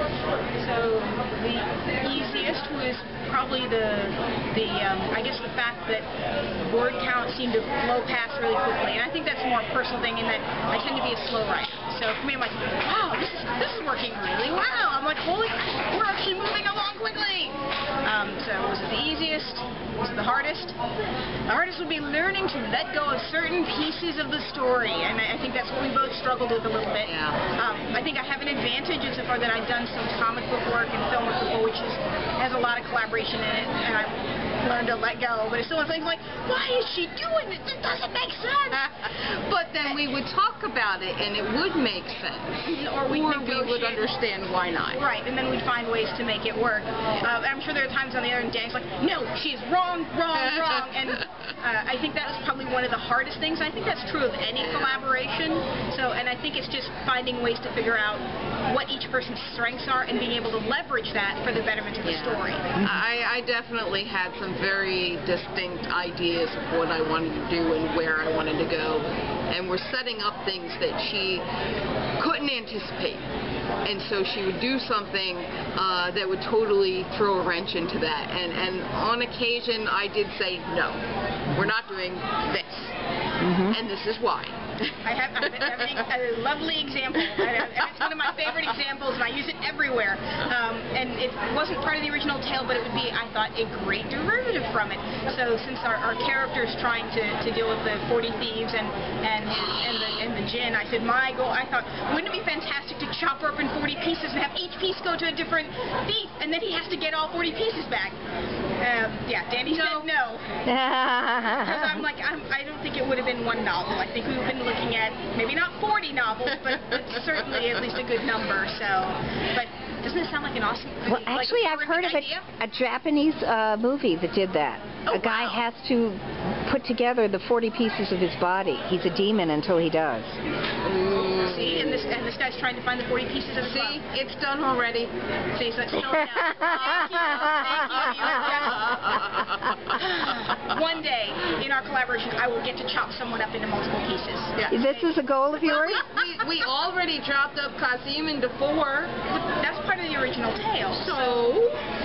So the easiest was probably the the um, I guess the fact that word count seemed to flow past really quickly, and I think that's more a personal thing in that I tend to be a slow writer. So for me, I'm like, wow, this is this is working really well. I'm like, holy, we're actually moving along quickly. Um, so was it the easiest? Was it the hardest? The hardest would be learning to let go of certain pieces of the story, and I, I think that's what we both struggled with a little bit. Yeah. Um, I think I have an advantage insofar that I've done some comic book work and film work before, which is, has a lot of collaboration in it, and I've learned to let go. But it's still one of things like, why is she doing this? This doesn't make sense. but then we would talk about it and it would make sense. Or we'd we would understand why not. Right, and then we'd find ways to make it work. Uh, I'm sure there are times on the other end, Danny's like, no, she's wrong, wrong, wrong. And uh, I think that was probably one of the hardest things. I think that's true of any collaboration. So, and I think it's just finding ways to figure out what each person's strengths are and being able to leverage that for the betterment of the Yeah. story. I, I definitely had some very distinct ideas of what I wanted to do and where I wanted to go. And we're setting up things that she couldn't anticipate. And so she would do something uh, that would totally throw a wrench into that. And, and on occasion, I did say, no, we're not doing this. Mhm. And this is why. I have, a lovely example. It's one of my favorite examples, and I use it everywhere. Um, and it wasn't part of the original tale, but it would be, I thought, a great derivative from it. So since our, our character's trying to, to deal with the 40 thieves and and and the and the djinn, I said my goal. I thought, wouldn't it be fantastic to chop her up in 40 pieces and have each piece go to a different thief, and then he has to get all 40 pieces back. Um, yeah, Danny No. said no. Because I'm like, I'm, I don't think it would have been one novel. I think we've been looking at maybe not 40 novels, but, but certainly at least a good number. So, but doesn't it sound like an awesome? well, like actually, a I've heard of terrific idea? A Japanese uh, movie that did that. Oh, a guy wow. has to put together the 40 pieces of his body. He's a demon until he does. See, and this and this guy's trying to find the 40 pieces of his See, love. it's done already. See, so it's still down. Thank you. Thank you. One day in our collaboration, I will get to chop someone up into multiple pieces. Yeah. This is a goal of Well, yours? we, we, we already dropped up Kasim into four. That's part of the original tale. So,